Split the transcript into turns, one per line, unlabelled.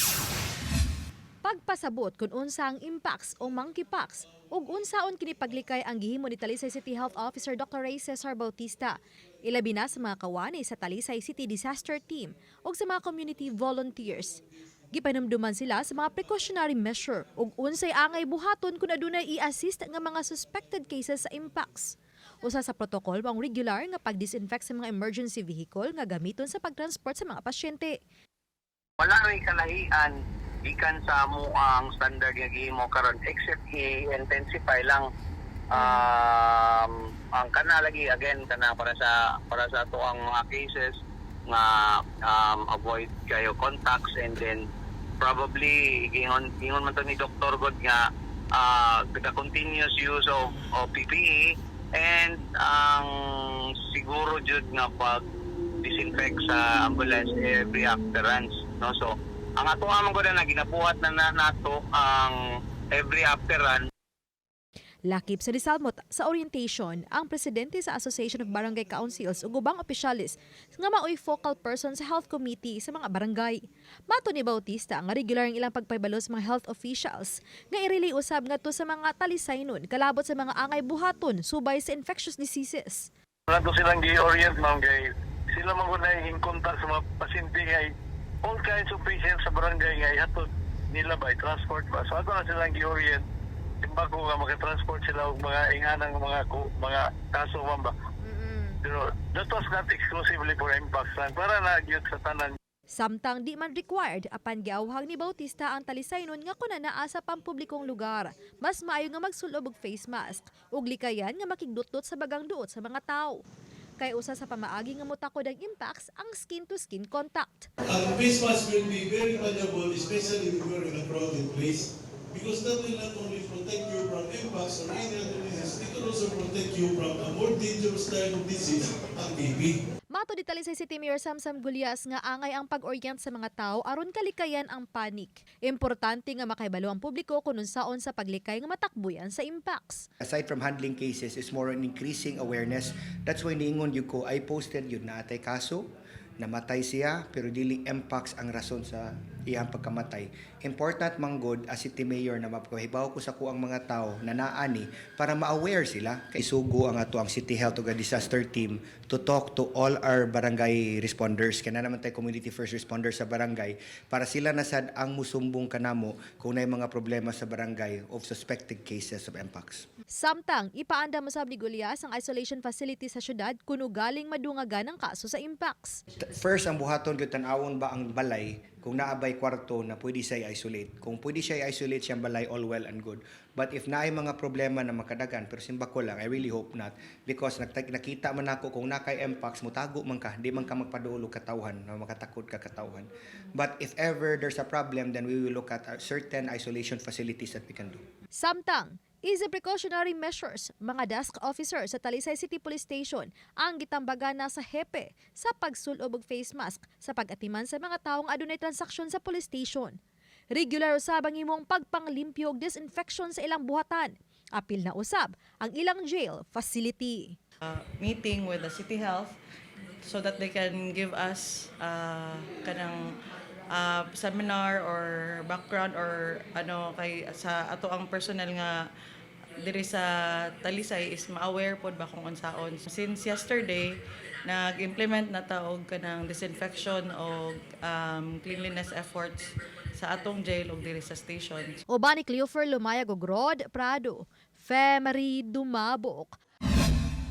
Pagpasabot kung unsa ang impacts o monkeypox ug unsaon kini paglikay ang gihimo ni Talisay City Health Officer Dr. Ray Cesar Bautista. Ilabi na sa mga kawani sa Talisay City Disaster Team ug sa mga community volunteers. Gipanumduman sila sa mga precautionary measure ug unsay angay buhaton kung adunay i-assist nga mga suspected cases sa impacts. Usa sa protocol ang regular nga pag-disinfect sa mga emergency vehicle nga gamiton sa pagtransport sa mga pasyente.
wala rin kalahian gikan sa mo ang standard nga gihimo karon except i-intensify lang um, ang kana lagi again kana para sa para sa ato ang mga cases nga um, avoid kayo contacts and then probably gingon gingon man to ni Dr. God nga uh, the continuous use of, of PPE and ang siguro jud nga pag disinfect sa ambulance every after runs no so ang ato amang ko na ginabuhat na, na nato ang every after run
Lakip sa Rizal Mot sa orientation ang presidente sa Association of Barangay Councils ug ubang opisyalis nga maoy focal person sa health committee sa mga barangay. Mato ni Bautista nga regular ang ilang pagpaybalo sa mga health officials nga irili usab ngadto sa mga talisaynon kalabot sa mga angay buhaton subay sa infectious diseases.
Wala to silang gi-orient ma'am kay sila man na in contact sa mga pasyente ngay all kinds of patients sa barangay ngay hatod nila by transport ba. So ato na silang gi-orient Ko nga makatransport sila og mga inganang mga ku- mga kaso ma'am ba. Pero that was not exclusively for impacts lang. Para na gyud sa tanan
Samtang di man required apan giawhag ni Bautista ang talisaynon nga kuna naa sa pampublikong lugar. Mas maayo nga magsulob og face mask ug likayan nga makigdutot sa bagang duot sa mga tawo. Kay usa sa pamaagi nga motakod ang impacts ang skin to skin contact.
Ang face mask will be very valuable, especially if you're in a crowded place, because that will not only protect you from impacts or any other disease, it will also protect you from a more dangerous type of disease, ang TB.
Mato di Talisay City Mayor Samsam Gulyas nga angay ang pag-orient sa mga tao aron kalikayan ang panic. Importante nga makaibalo ang publiko kung unsaon sa paglikay nga matakbuyan sa impacts.
aside from handling cases is more on increasing awareness that's why niingon yun ko I posted yun na atay kaso namatay siya pero dili impacts ang rason sa iyang pagkamatay. Important manggod as city mayor na mapakahibaw ko sa kuang mga tao na naani para ma-aware sila. Kay sugo ang ato ang city health ug disaster team to talk to all our barangay responders. Kana naman tay community first responders sa barangay para sila na sad ang musumbong kanamo kung nay mga problema sa barangay of suspected cases of impacts
Samtang ipaanda mo sab ni Gulyas ang isolation facility sa syudad kuno galing madungagan ang kaso sa impacts.
First, ang buhaton gyud tan-awon ba ang balay kung naabay kwarto na pwede siya i-isolate. Kung pwede siya i-isolate siyang balay, all well and good. But if naay mga problema na makadagan, pero simba ko lang, I really hope not. Because nakita man ako kung nakay MPAX, mutago man ka, di man ka magpadulo katawhan, na makatakot ka katawhan. But if ever there's a problem, then we will look at certain isolation facilities that we can do.
Samtang Easy precautionary measures, mga desk officer sa Talisay City Police Station ang gitambagan na sa hepe sa pagsulob og face mask sa pag-atiman sa mga taong adunay transaksyon sa police station. Regular usab ang imong pagpanglimpyo og disinfection sa ilang buhatan. Apil na usab ang ilang jail facility.
uh, meeting with the city health so that they can give us uh, kanang uh, seminar or background or ano kay sa ato ang personnel nga diri sa Talisay is ma-aware pod ba kung unsaon since yesterday nag-implement na ta og kanang disinfection o um, cleanliness efforts sa atong jail ug diri sa station
Uban ni Cleofer Lumayag og Rod Prado, Femery Dumabok.